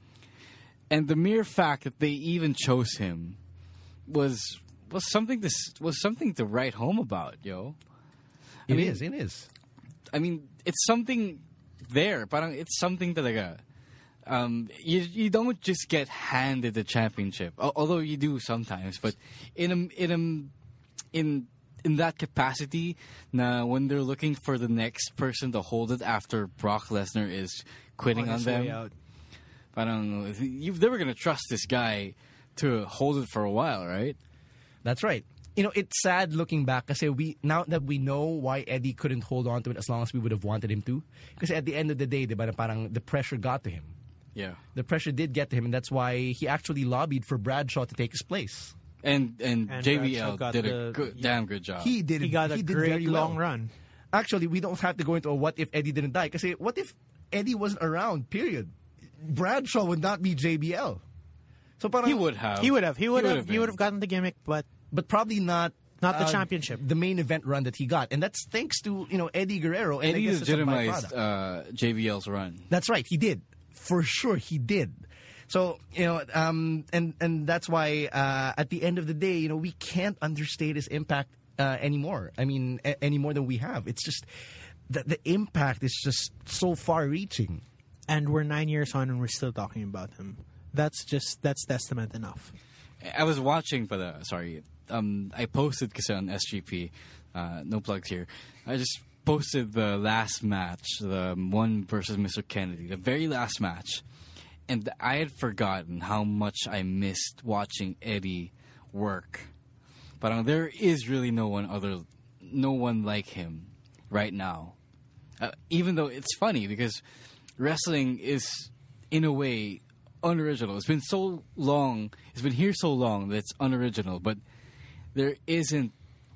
And the mere fact that they even chose him was was something to s- was something to write home about, yo. It is. mean- it is. I mean, it's something there, but it's something talaga. Um, you you don't just get handed the championship, al- although you do sometimes. But in a, in a, in in that capacity, na when they're looking for the next person to hold it after Brock Lesnar is quitting on, his them, way out. parang you they were gonna trust this guy to hold it for a while, right? That's right. You know, it's sad looking back because we now that we know why Eddie couldn't hold on to it as long as we would have wanted him to. Because at the end of the day, diba, na parang the pressure got to him. Yeah. The pressure did get to him, and that's why he actually lobbied for Bradshaw to take his place. And and, And Bradshaw JBL got did the- a good, damn good job. He did. He got a did great very well. long run. Actually, we don't have to go into a what if Eddie didn't die. Because what if Eddie wasn't around? Period. Bradshaw would not be JBL. So parang, Um, He would have. He would have. He would have. He been. would have gotten the gimmick, but but probably not uh, Not the championship. the main event run that he got, and that's thanks to you know Eddie Guerrero. And I Eddie guess it's a legitimized byproduct. uh, JBL's run. That's right, he did. For sure, he did. So you know, um, and and that's why uh, at the end of the day, you know, we can't understate his impact uh, anymore. I mean, a- any more than we have. It's just the the impact is just so far-reaching. and we're nine years on and we're still talking about him. That's just that's testament enough. I was watching for the sorry. Um, I posted kasi on SGP. Uh, no plugs here. I just posted the last match, the one versus Mr. Kennedy, the very last match, and I had forgotten how much I missed watching Eddie work. But um, there is really no one other, no one like him right now. Uh, even though it's funny because wrestling is in a way unoriginal. It's been so long, it's been here so long that it's unoriginal, but there isn't